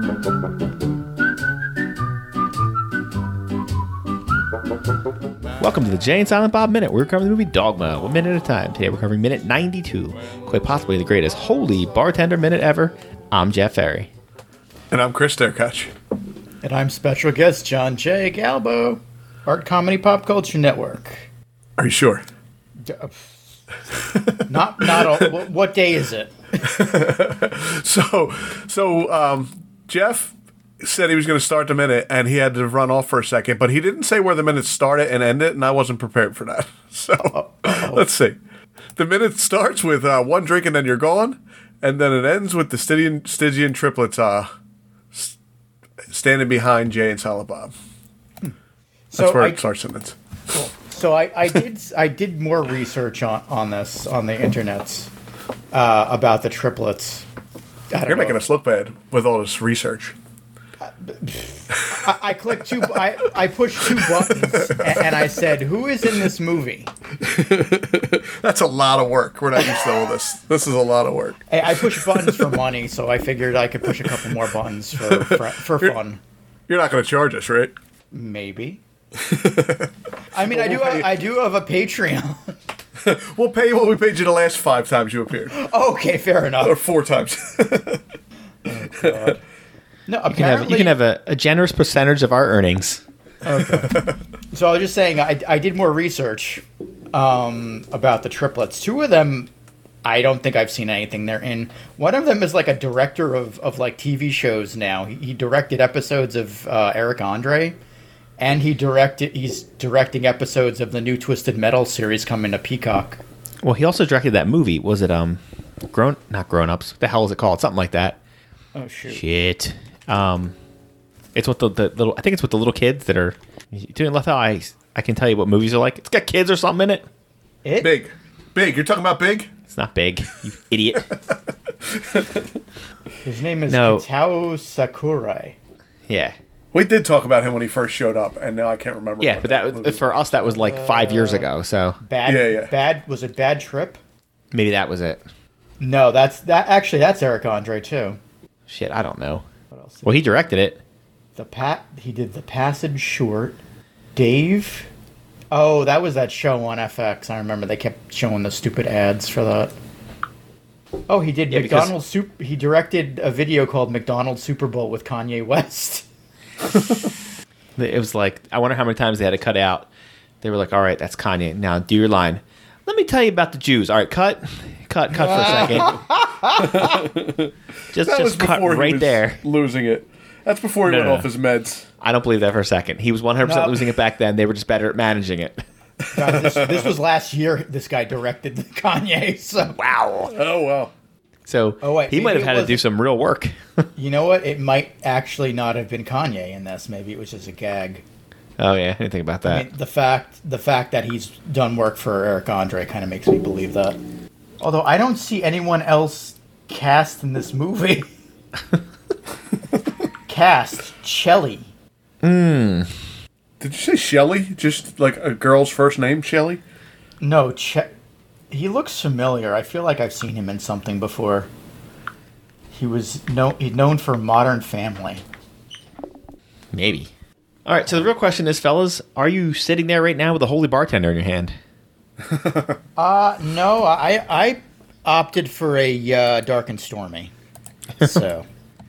Welcome to the Jay and Silent Bob Minute. We're covering the movie Dogma, one minute at a time. Today we're covering minute 92, quite possibly the greatest holy bartender minute ever. I'm Jeff Ferry. And I'm Chris Derkach. And I'm special guest John J. Galbo, Art Comedy Pop Culture Network. Are you sure? D- uh, Not not a, wh- what day is it? So, so um, Jeff said he was going to start the minute, and he had to run off for a second, but he didn't say where the minute started and ended, and I wasn't prepared for that. So, let's see. The minute starts with uh, one drink and then you're gone, and then it ends with the Stygian, Stygian triplets uh, s- standing behind Jay and Silent Bob. So That's where I, it starts. Sentence. so I, I did s- I did more research on, on this on the internet uh, about the triplets. I don't You're know. making us look bad with all this research. I, I clicked two. I, I pushed two buttons and, and I said, "Who is in this movie?" That's a lot of work. We're not used to all this. This is a lot of work. I, I pushed buttons for money, so I figured I could push a couple more buttons for for, for fun. You're not going to charge us, right? Maybe. I mean, I do. Have, I do have a Patreon. We'll pay you what we paid you the last five times you appeared, okay, fair or enough. four times. No, You can have, apparently. you can have a, a generous percentage of our earnings. so I was just saying, I, I did more research um, about the triplets. Two of them, I don't think I've seen anything they're in. One of them is like a director of, of like TV shows now. He, he directed episodes of uh, Eric Andre, and he directed. He's directing episodes of the new Twisted Metal series coming to Peacock. Well, he also directed that movie. Was it um, grown? Not grown ups. The hell is it called? Something like that. Oh shoot. Shit. Um, it's with the, the little. I think it's with the little kids that are doing. Left I I can tell you what movies are like. It's got kids or something in it. It, big, big. You're talking about big. It's not big. You idiot. His name is No. Kitao Sakurai. Yeah. We did talk about him when he first showed up, and now I can't remember. Yeah, what but that movie- was, for us that was like five years ago. So Bad. Yeah, yeah. Bad. Was it Bad Trip? maybe that was it. No, that's that. Actually, that's Eric Andre too. Shit, I don't know. What else? did- Well, he directed it. The pat. He did the passage short. Dave. Oh, that was that show on FX. I remember they kept showing the stupid ads for that. Oh, he did Yeah, because- McDonald's soup. He directed a video called McDonald's Super Bowl with Kanye West. It was like I wonder how many times they had to cut out. They were like, "All right, that's Kanye. Now do your line." Let me tell you about the Jews. All right, cut, cut, cut for a second. just That was just cut before he right was there. Losing it. That's before he No, went no, no. off his meds. I don't believe that for a second. He was 100 percent No. losing it back then. They were just better at managing it. Guys, this, this was last year. This guy directed the Kanye. So Wow. Oh wow. So Oh, wait, he might have maybe it had to was- do some real work. you know what? It might actually not have been Kanye in this. Maybe it was just a gag. oh yeah, I didn't think about that. I mean, the fact the fact that he's done work for Eric Andre kind of makes me believe that. Although I don't see anyone else cast in this movie. cast Chelly. Did you say Shelly? Just like a girl's first name, Shelly? No, che- he looks familiar. I feel like I've seen him in something before. He was no he's known for Modern Family. Maybe. All right. So the real question is, fellas, are you sitting there right now with a holy bartender in your hand? Uh no, I I opted for a uh, dark and stormy. So